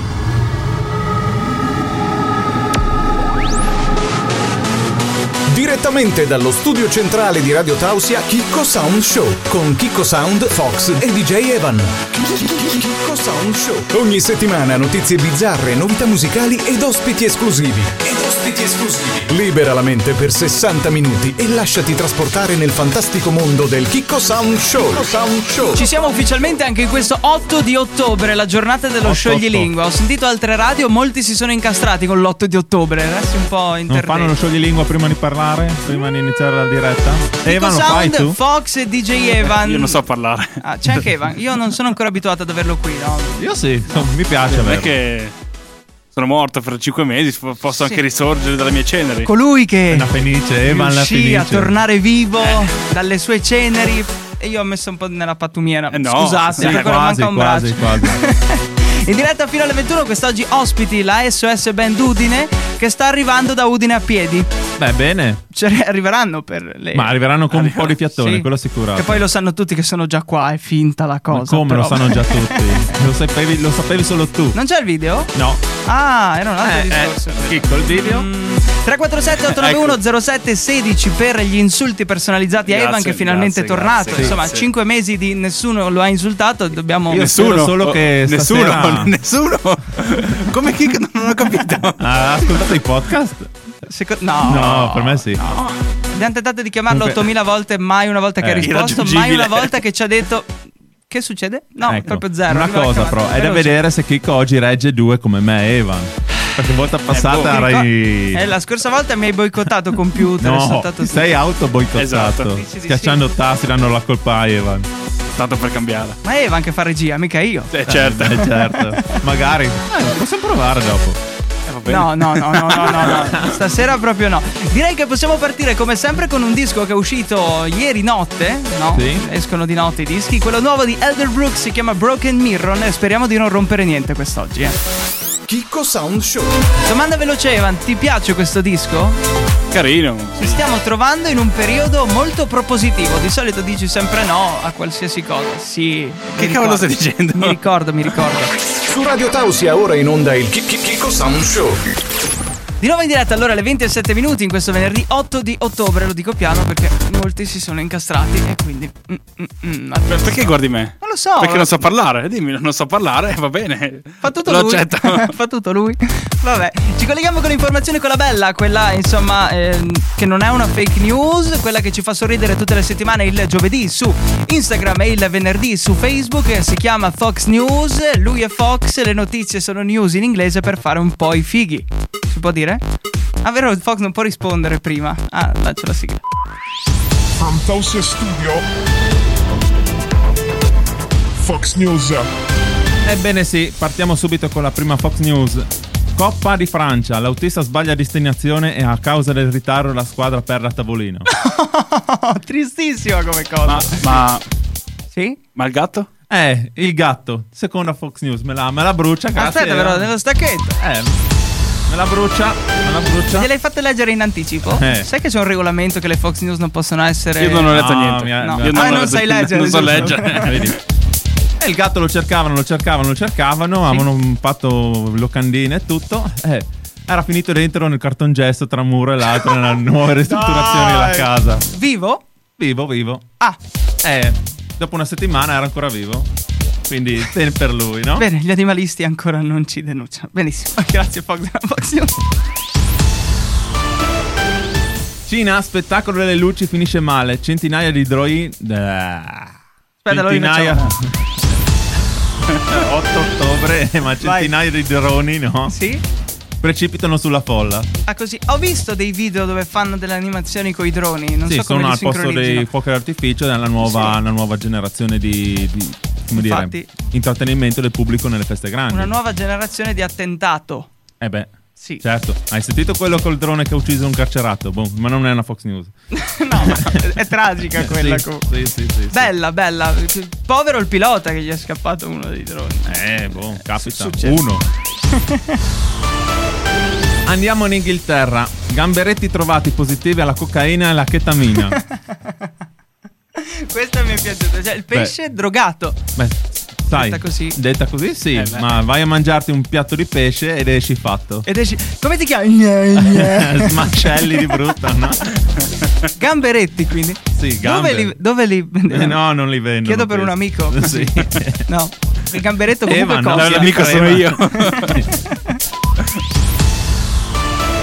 Direttamente dallo studio centrale di Radio Tausia, Chicco Sound Show con Chicco Sound, Fox e DJ Evan. Chicco Sound Show. Ogni settimana notizie bizzarre, novità musicali ed ospiti esclusivi. Ed ospiti esclusivi. Libera la mente per 60 minuti e lasciati trasportare nel fantastico mondo del Chicco Sound Show. Chicco Sound Show. Ci siamo ufficialmente anche in questo 8 di ottobre, la giornata dello scioglilingua. Ho sentito altre radio, molti si sono incastrati con l'8 di ottobre. Resti un po' Non interdetto. fanno lo show di lingua prima di parlare? Prima di iniziare la diretta? Evan lo fai Sound, tu? Fox e DJ Evan. Io non so parlare. Ah, c'è anche Evan. Io non sono ancora abituato ad averlo qui, no? Io sì, mi piace. Non è averlo. che sono morto per 5 mesi, fo- posso Sì. anche risorgere dalle mie ceneri. Colui che La fenice, Evan la riuscì fenice. a tornare vivo Eh. dalle sue ceneri. E io ho messo un po' nella pattumiera. Eh no. Scusate, Sì, Sì, ancora quasi, manca un quasi, braccio. quasi. In diretta fino alle 21, quest'oggi ospiti la SOS Band Udine che sta arrivando da Udine a piedi. Beh, bene. Cioè, arriveranno per le. Ma Eh, arriveranno con un po' di fiatone, Sì. quello assicurato. Che poi lo sanno tutti che sono già qua, è finta la Ma cosa. come lo però. sanno già tutti? lo, sapevi, lo sapevi solo tu. Non c'è il video? No. Ah, era un altro Eh, eh, discorso. Chicco, il video? 347 891 0716 per gli insulti personalizzati a Grazie, Evan che finalmente è grazie, tornato. grazie, Insomma, grazie. 5 mesi di nessuno lo ha insultato, dobbiamo Io spero solo che Oh, nessuno, stasera- nessuno. Come chi non ho capito? Ha ascoltato Ah, i podcast? Seco- no. No, per me sì. Abbiamo tentato di chiamarlo Comunque- 8000 volte, mai una volta che ha Eh, risposto, mai irraggiungibile. una volta che ci ha detto che succede? No, Ecco, proprio zero. Una arriva la cosa chiamata, però, è da veloce. vedere se Chicco oggi regge due come me e Evan. Perché volta passata boh, erai... Eh, la scorsa volta mi hai boicottato computer, hai No, saltato ti sei tutto. auto Esatto. boicottato. Dici di sì. Schiacciando tasti danno la colpa a Evan. Tanto per cambiare. Ma Evan che fa regia, mica io. Eh, certo. Eh, certo. Magari. Eh, possiamo provare dopo. Eh, va bene. No, no, no, no, no, no, no. Stasera proprio no. Direi che possiamo partire come sempre con un disco che è uscito ieri notte, no? Sì. Escono di notte i dischi. Quello nuovo di Elderbrook si chiama Broken Mirror e speriamo di non rompere niente quest'oggi. eh. Chicco Sound Show. Domanda veloce Evan, ti piace questo disco? Carino. Ci stiamo trovando in un periodo molto propositivo. Di solito dici sempre no a qualsiasi cosa. Sì. Che mi cavolo ricordo. stai dicendo? Mi ricordo, mi ricordo. Su Radio Tausia ora in onda il Chi- Chi- Chicco Sound Show. Di nuovo in diretta allora alle 27 minuti in questo venerdì 8 di ottobre, lo dico piano perché molti si sono incastrati e quindi... mm, mm, mm, ma- Beh, Perché guardi me? Non lo so. Perché non so parlare, dimmi, non so parlare, va bene. Fa tutto Lo lui. accetto. Fa tutto lui. Vabbè, ci colleghiamo con l'informazione con la bella, quella insomma ehm, che non è una fake news, quella che ci fa sorridere tutte le settimane il giovedì su Instagram e il venerdì su Facebook, eh, si chiama Fox News, lui è Fox, le notizie sono news in inglese per fare un po' i fighi. Si può dire? Ah vero, Fox non può rispondere prima. Ah, lancio la sigla. From Tausia Studio. Fox News. uh, Ebbene sì, partiamo subito con la prima Fox News. Coppa di Francia, l'autista sbaglia destinazione e a causa del ritardo la squadra perde a tavolino. Oh, tristissima come cosa. Ma, ma, Sì? ma il gatto? Eh, il gatto, seconda Fox News, me la, me la brucia, cazzo. Aspetta però, nello stacchetto. Eh, me la brucia, me la brucia. Gliel'hai fatta leggere in anticipo? Eh. Sai che c'è un regolamento che le Fox News non possono essere... Io non ho letto No, niente. mi ha- No. mi ha- Io Ah, non ho- sai leggere, Non so giusto. leggere. Vedi? E Eh, il gatto lo cercavano, lo cercavano, lo cercavano, avevano fatto locandine e tutto. Eh, era finito dentro nel cartongesso tra un muro e l'altro nella nuova ristrutturazione della casa. Vivo? Vivo, vivo. Ah, Eh, dopo una settimana era ancora vivo. Quindi ten per lui, no? bene, gli animalisti ancora non ci denunciano. Benissimo, grazie Fox, Fox News. Cina, spettacolo delle luci finisce male. Centinaia di droni. Aspetta, lo centinaia. rinacciamo. 8 ottobre, ma centinaia di droni, no? Sì? Precipitano sulla folla. Ah così, ho visto dei video dove fanno delle animazioni con i droni, non sì, so come sono li al posto sincronizzano. dei fuochi d'artificio della nuova, una nuova generazione di, di- come Infatti. dire, intrattenimento del pubblico nelle feste grandi. Una nuova generazione di attentato. Eh beh, Sì. certo. Hai sentito quello col drone che ha ucciso un carcerato? Boh, ma non è una Fox News. no, ma è tragica quella sì, comunque. sì, sì, sì, sì. Bella, bella. Povero il pilota che gli è scappato uno dei droni. Eh, boh, capita. succede. Uno. Andiamo in Inghilterra. Gamberetti trovati positivi alla cocaina e alla chetamina. Questo mi è piaciuto. Cioè, il pesce drogato. Beh, sai, Detta così. Detta così sì, Eh, beh. ma vai a mangiarti un piatto di pesce ed esci fatto. Ed esci. Come ti chiami? Gne, gne. Smacelli di brutto, no? Gamberetti, quindi. Dove Sì, gambe. li, dove li vendono? Eh, no, non li vendo. Chiedo per un amico. Così. Sì. no. Il gamberetto comunque Ecco, Evan, costa. allora L'amico sono Crema. io.